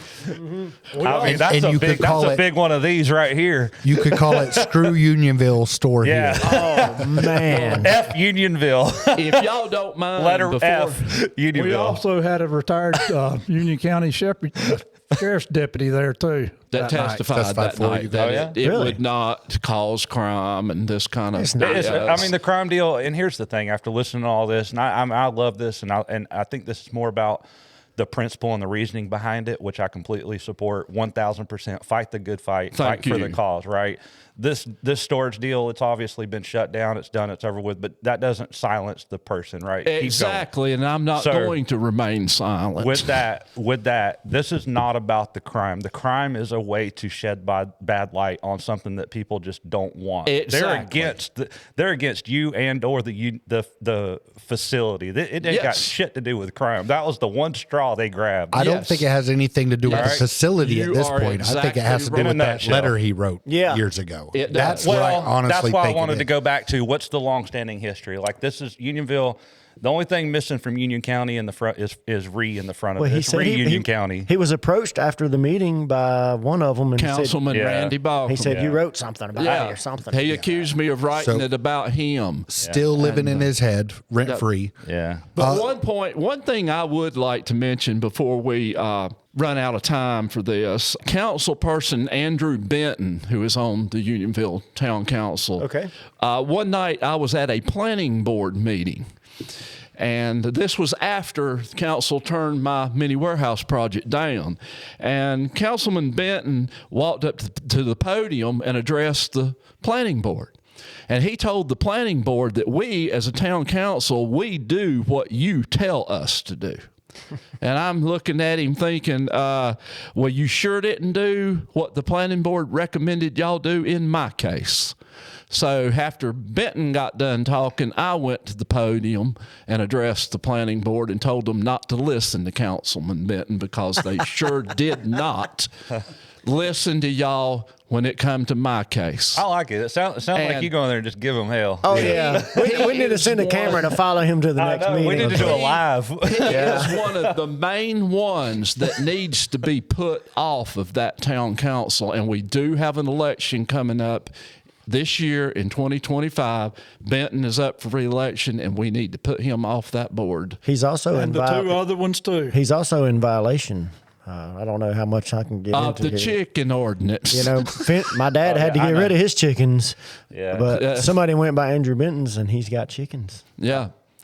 Mm-hmm. I mean, that's And a you could big that's call a it- big one of these right here. You could call it "Screw Unionville Store." Yeah. Here. oh man, F Unionville. if y'all don't mind, Letter before, F Unionville. We also had a retired uh, Union County Shepherd Sheriff's deputy there too. that, testified, Testified that for you night guys. that Oh, yeah? it, it would not cause crime and this kind of not. It's- BS. I mean, the crime deal. And here's the thing: after listening to all this, and I, I'm, I love this, and I and I think this is more about the principle and the reasoning behind it, which I completely support. One thousand percent, fight the good fight, Thank fight for the you. cause. Right. This this storage deal, it's obviously been shut down. It's done. It's over with. But that doesn't silence the person, right? Keep going. exactly, and I'm not So- going to remain silent. With that, with that, this is not about the crime. The crime is a way to shed bad, bad light on something that people just don't want. They're Exactly. against the, they're against you and or the you, the the facility. It, it ain't got Yes. shit to do with crime. That was the one straw they grabbed. I don't Yes. think it has anything to do with Yes. the facility You at this are point. I think exactly it has to do right. with In a that nutshell. letter he wrote Yeah. years ago. It does. that's well, what I honestly that's why I think it wanted to is. go back to what's the longstanding history. Like this is Unionville. The only thing missing from Union County in the front is is re in the front of well, it. he It's said re he, Union he- County. He was approached after the meeting by one of them and Councilman Yeah. Randy Balcom. said, "He said you wrote something about it or something." He accused me of writing So- it about him. Still living in his head, rent free. yeah. But one point, one thing I would like to mention before we uh, run out of time for this, Councilperson Andrew Benton, who is on the Unionville Town Council. Okay. Uh, one night I was at a planning board meeting, and this was after council turned my mini warehouse project down. And Councilman Benton walked up t- to the podium and addressed the planning board. And he told the planning board that we, as a town council, we do what you tell us to do. And I'm looking at him thinking, uh, well, you sure didn't do what the planning board recommended y'all do in my case. So after Benton got done talking, I went to the podium and addressed the planning board and told them not to listen to Councilman Benton because they sure did not listen to y'all when it come to my case. I like it. It sounds it sounds like And- you go in there and just give them hell. Oh yeah, we, we need to send a camera to follow him to the I next know. meeting. We need to do a live. He is one of the main ones that needs to be put off of that town council. And we do have an election coming up this year in 2025. Benton is up for reelection, and we need to put him off that board. He's also in And the two vi- other ones too. he's also in violation. Uh, I don't know how much I can get Of Uh, into the here. chicken ordinance. You know, fin- my dad had to Oh, yeah, I get know. rid of his chickens. Yeah. But Yeah. somebody went by Andrew Benton's and he's got chickens. yeah.